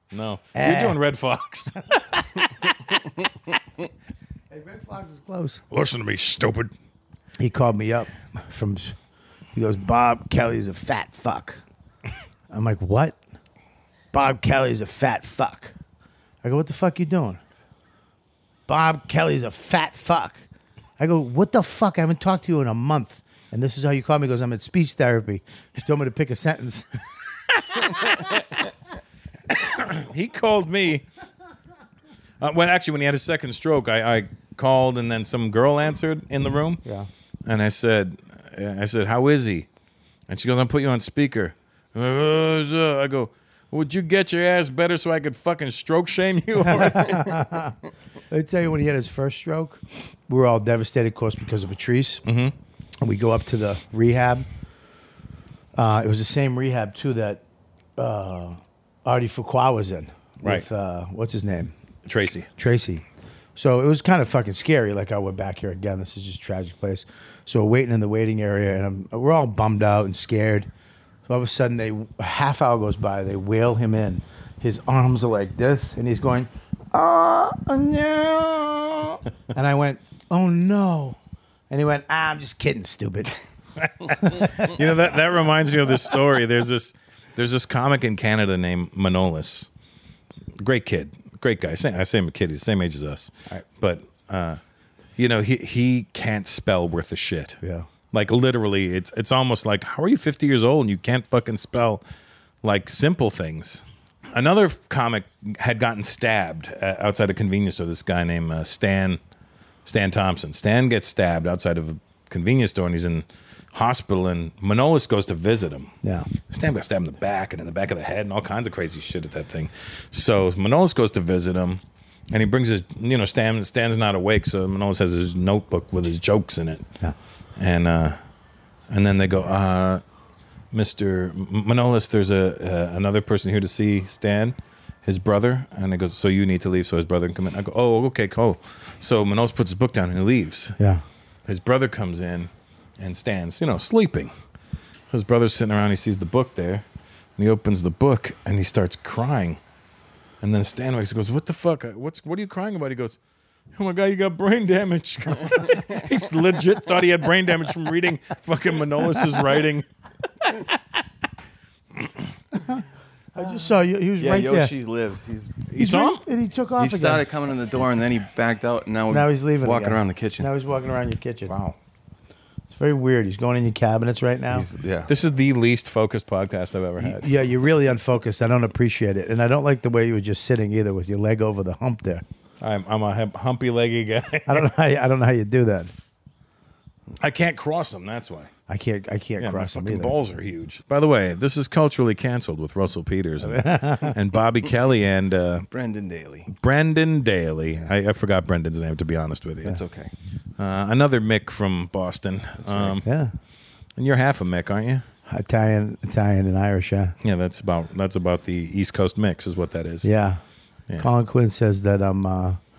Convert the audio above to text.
No, Ah. you're doing Red Fox. Hey, Red Fox is close. Listen to me, stupid. he called me up from he goes bob kelly's a fat fuck i'm like what bob kelly's a fat fuck i go what the fuck you doing bob kelly's a fat fuck i go what the fuck i haven't talked to you in a month and this is how you call me he goes i'm at speech therapy she told me to pick a sentence He called me. Uh, when actually, when he had his second stroke, I, I called, and then some girl answered in the room. Yeah. And I said, I said, how is he? And she goes, I'll put you on speaker. I'm like, "Oh, is, uh," I go, would you get your ass better so I could fucking stroke shame you? I tell you, when he had his first stroke, we were all devastated, of course, because of Patrice. Mm-hmm. And we go up to the rehab. Uh, it was the same rehab too that uh, Artie Fuqua was in. Right. With, uh, what's his name? Tracy. Tracy. So it was kind of fucking scary. Like, oh, we're back here again. This is just a tragic place. So we're waiting in the waiting area, and I'm, we're all bummed out and scared. So all of a sudden, they a half hour goes by. They whale him in. His arms are like this, and he's going, oh no. and I went, oh no. And he went, ah, I'm just kidding, stupid. You know that that reminds me of this story. There's this there's this comic in Canada named Manolis. Great kid, great guy. Same, I say him a kid. He's the same age as us. But uh, you know he he can't spell worth a shit. Yeah. Like literally, it's it's almost like how are you 50 years old and you can't fucking spell like simple things. Another f- comic had gotten stabbed uh, outside a convenience store. This guy named uh, Stan Stan Thompson. Stan gets stabbed outside of a convenience store, and he's in hospital, and Manolis goes to visit him. Yeah. Stan got stabbed in the back and in the back of the head and all kinds of crazy shit at that thing. So Manolis goes to visit him, and he brings his, you know, Stan. Stan's not awake, so Manolis has his notebook with his jokes in it. Yeah. And uh, and then they go, uh, Mister Manolis, there's a uh, another person here to see Stan, his brother, and he goes, so you need to leave so his brother can come in. I go, oh, okay, cool. So Manolis puts his book down and he leaves. Yeah. His brother comes in and stands, you know, sleeping. His brother's sitting around. He sees the book there, and he opens the book and he starts crying. And then Stan wakes up and goes, "What the fuck? What's what are you crying about?" He goes, "Oh my god, you got brain damage." He goes, he legit thought he had brain damage from reading fucking Manolis's writing. I just saw you. He was Yeah, right Yoshi there. lives. He's You saw him? And he took off he again. started coming in the door and then he backed out. And now, now he's leaving. walking again. around the kitchen. Now he's walking around your kitchen. Wow. It's very weird. He's going in your cabinets right now. He's- yeah. This is the least focused podcast I've ever had. yeah, you're really unfocused. I don't appreciate it. And I don't like the way you were just sitting either with your leg over the hump there. I'm, I'm a hump- humpy leggy guy. I don't know how you, I don't know how you do that. I can't cross him. That's why. I can't I can't Yeah, my cross him fucking either. balls are huge. By the way, this is culturally canceled with Russell Peters and, and Bobby Kelly and uh, Brendan Daly. Brendan Daly. I, I forgot Brendan's name to be honest with you. That's okay. Uh, another Mick from Boston. Um, Yeah. And you're half a Mick, aren't you? Italian Italian and Irish, yeah. Yeah, that's about that's about the East Coast mix, is what that is. Yeah. Colin Quinn says that um uh,